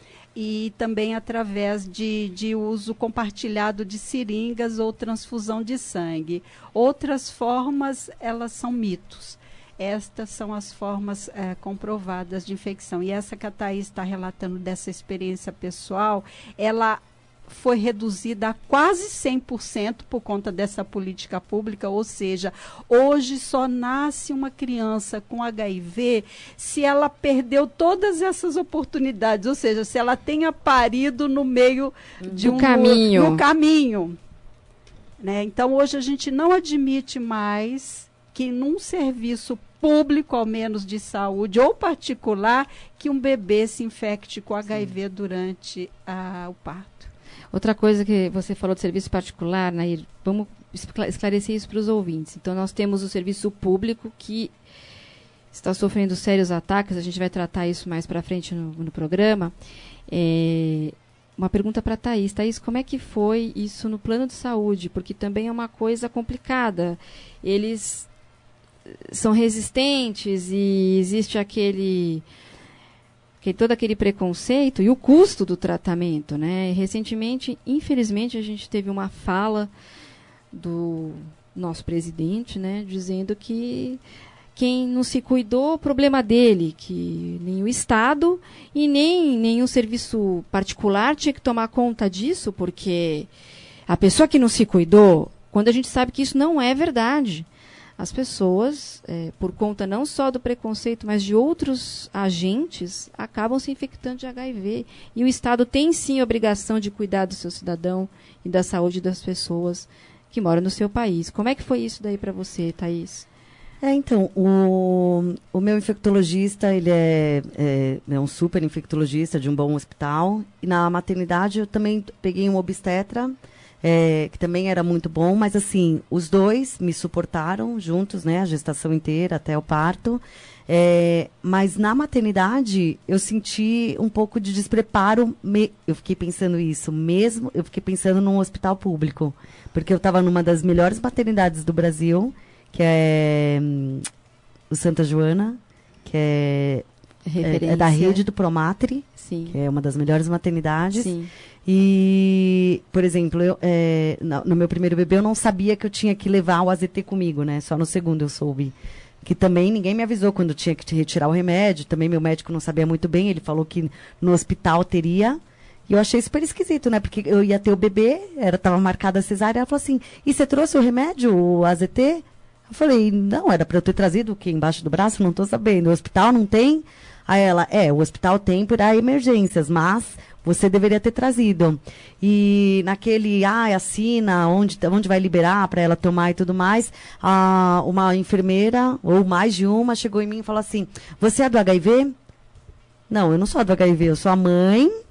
E também através de, de uso compartilhado de seringas ou transfusão de sangue. Outras formas, elas são mitos. Estas são as formas é, comprovadas de infecção. E essa que a Thaís está relatando dessa experiência pessoal, ela foi reduzida a quase 100% por conta dessa política pública, ou seja, hoje só nasce uma criança com HIV se ela perdeu todas essas oportunidades, ou seja, se ela tenha parido no meio de um caminho. No caminho. Né? Então, hoje a gente não admite mais que num serviço público, ao menos de saúde, ou particular, que um bebê se infecte com HIV Sim. durante o parto. Outra coisa que você falou de serviço particular, Nair, vamos esclarecer isso para os ouvintes. Então, nós temos o serviço público que está sofrendo sérios ataques, a gente vai tratar isso mais para frente no, no programa. É, uma pergunta para a Thaís. Thaís, como é que foi isso no plano de saúde? Porque também é uma coisa complicada. Eles são resistentes e existe aquele que todo aquele preconceito e o custo do tratamento, né? Recentemente, infelizmente, a gente teve uma fala do nosso presidente, né, dizendo que quem não se cuidou, problema dele, que nem o Estado e nem nenhum serviço particular tinha que tomar conta disso, porque a pessoa que não se cuidou, quando a gente sabe que isso não é verdade, as pessoas, é, por conta não só do preconceito, mas de outros agentes, acabam se infectando de HIV. E o Estado tem sim a obrigação de cuidar do seu cidadão e da saúde das pessoas que moram no seu país. Como é que foi isso daí para você, Thaís? É, então, o, o meu infectologista, ele é, é, é, um super infectologista de um bom hospital. E na maternidade eu também peguei um obstetra, é, que também era muito bom, mas assim, os dois me suportaram juntos, né, a gestação inteira até o parto. É, mas na maternidade eu senti um pouco de despreparo. Me, eu fiquei pensando isso mesmo. Eu fiquei pensando num hospital público, porque eu estava numa das melhores maternidades do Brasil que é hum, o Santa Joana, que é, é, é, da rede do Promatri, Sim. que é uma das melhores maternidades. Sim. E, por exemplo, eu, é, no, meu primeiro bebê eu não sabia que eu tinha que levar o AZT comigo, né? Só no segundo eu soube. Que também ninguém me avisou quando tinha que retirar o remédio. Também meu médico não sabia muito bem. Ele falou que no hospital teria. E eu achei super esquisito, né? Porque eu ia ter o bebê, era tava marcada a cesárea. Ela falou assim: e você trouxe o remédio, o AZT? Eu falei, não, era para eu ter trazido o que embaixo do braço, não estou sabendo. O hospital não tem? Aí ela, é, o hospital tem para emergências, mas você deveria ter trazido. E naquele, ah, assina, onde, onde vai liberar para ela tomar e tudo mais, a, uma enfermeira, ou mais de uma, chegou em mim e falou assim: Você é do HIV? Não, eu não sou do HIV, eu sou a mãe,